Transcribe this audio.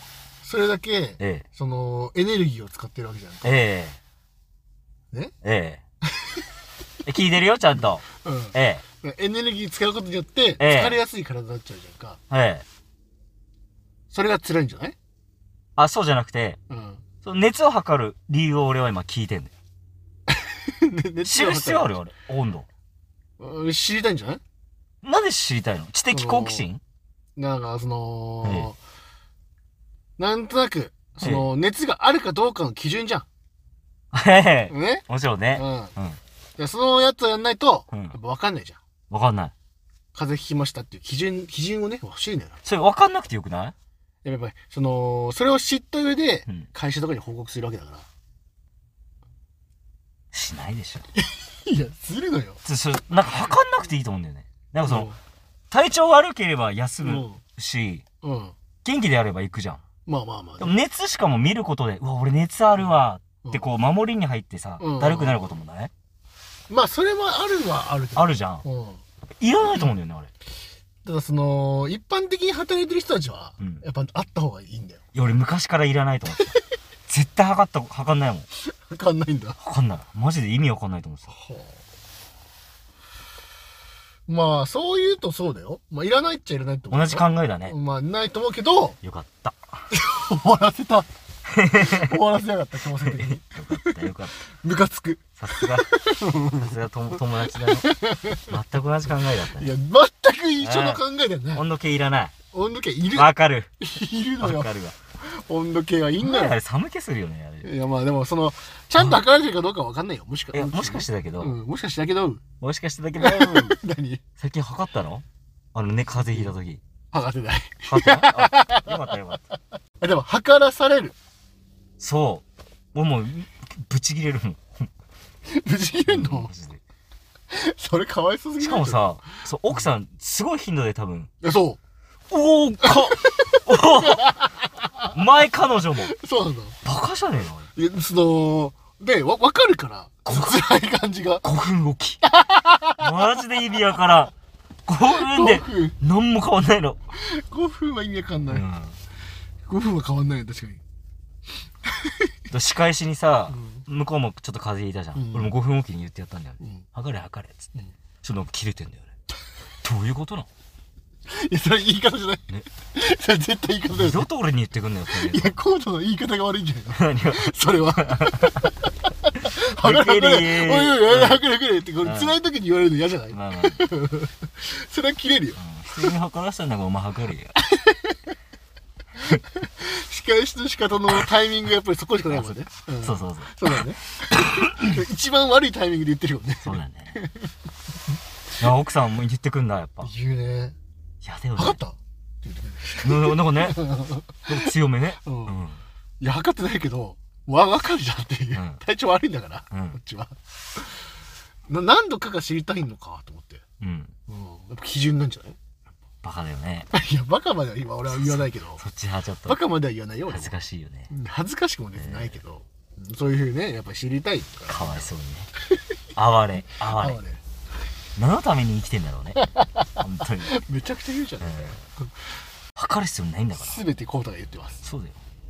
それだけえ、えそのエネルギーを使ってるわけじゃないえ、ええ。ねええ。聞いてるよ、ちゃんと。うんえだからエネルギー使うことによってええ疲れやすい体になっちゃうじゃんかえ、ええ。それが辛いんじゃないあ、そうじゃなくて、うん。 その熱を測る理由を俺は今聞いてんだよ。ね熱知る必要あるよ、あれ。温度。うん知りたいんじゃないなんで知りたいの知的好奇心なんか、その、なんとなく、その、熱があるかどうかの基準じゃへへん。ねもちろんうん。ね。だかうん。らそのやつをやんないと、うんやっぱ分かんないじゃん。わかんない。風邪ひきましたっていう基準、基準をね、欲しいのよ。それわかんなくてよくないやっぱり、その、それを知った上でう、ん。会社とかに報告するわけだから。しないでしょ。いや、するのよ。つそれなんか測んなくていいと思うんだよね。なんかその、う体調悪ければ休んむし、うん。うん。元気であれば行くじゃん。まあまあまあで。も熱しかも見ることで、うわ、俺熱あるわうんってこう守りに入ってさうん、だるくなることもないまあ、それはあるはあるけど。あるじゃん。うん。いらないと思うんだよね、あれ。ただその、一般的に働いてる人たちはうん、やっぱあった方がいいんだよ。いや俺昔からいらないと思 ってた。絶対測った、測んないもん。わかんないんだ。わかんない。マジで意味わかんないと思ってた。まあ、そう言うとそうだよ。まあ、いらないっちゃいらないと思う。同じ考えだね。まあ、ないと思うけど、よかった。終わらせた。終わらせやがった、強制的 に。よかった、よかっムカつく。た。さすが、さすがとも友達だね。全く同じ考えだったいね。や、全く一緒の考えだよね。温度計いらない。温度計いる、わかる。いるわのよ。かるわ。温度計はいんのあよ。れ寒気するよね、あれ。いや、まあでも、その、ちゃんと測られてるかどうかわかんないよ。もしかいや、もしかしてだけうど、ん、 もしかしてだけど、もしかしてだけど、何最近測ったのあのね、風邪ひいた 時。測せない。測ったのあよかったよかった。あでも、測らされる。そう。俺もう、ぶち切れるもん。無事言うのマジでそれかわいそうすぎしるかも、さ、そう、奥さん、すごい頻度で多分、いやそおーか、おー 前彼女も、う。そうなんだ。バカじゃねえのいや、その、で、わ、わかるから。辛い感じが。 5分おき。マジで意味わからん。5分で5、分、何も変わんないの。 5分は意味わかんうない。ん。 5分は変わんないよ、確かに。仕返しにさ、向こうもちょっと風邪ひいたじゃん。うん俺も5分おきに言ってやったんだよね。うん。測れ測れ、つってうん。ちょっとなんか切れてんだよね。どういうことなのいや、それ言い方じゃないね。それ絶対言い方だ二よ。度と俺に言ってくんなよ、それい。や、コードの言い方が悪いんじゃないの何がそ れは。はがれはがれ。おいおいおい、はがれはがれって、これうん辛い時に言われるの嫌じゃないまあまあ、うんそれは切れるよ。普通に測らせたんだからお前測 れよ。仕返しの仕方のタイミングがやっぱりそこしかないもんね。うんそうそうそう。そ うだね。一番悪いタイミングで言ってるよね。そうだね。いや奥さんも言ってくんな、やっぱ。い言うね。やだよね。測ったって言ってくななんかね、るなんか強めね。ううんん。うん。いや、測ってないけど、わ、わかるじゃんっていう。うん体調悪いんだから、うんこっちは。な何度かが知りたいのかと思って。うん。うん。やっぱ基準なんじゃないバカだよね。い や、バカまでは今俺は言わないけど。そっち派ちょっとバ。カまでは言わないよ、俺恥もず。かしいよね。うん恥ずかしくも別にないけど、うんそういうふうにね、やっぱ知りたいかかわいそうにね。哀れ、ら。哀れあ。ね何のために生きてんだろうね。本当に。うんめちゃくちゃ言うじゃん。測る必要ないんだから。すべてコータが言ってます。そうだよ。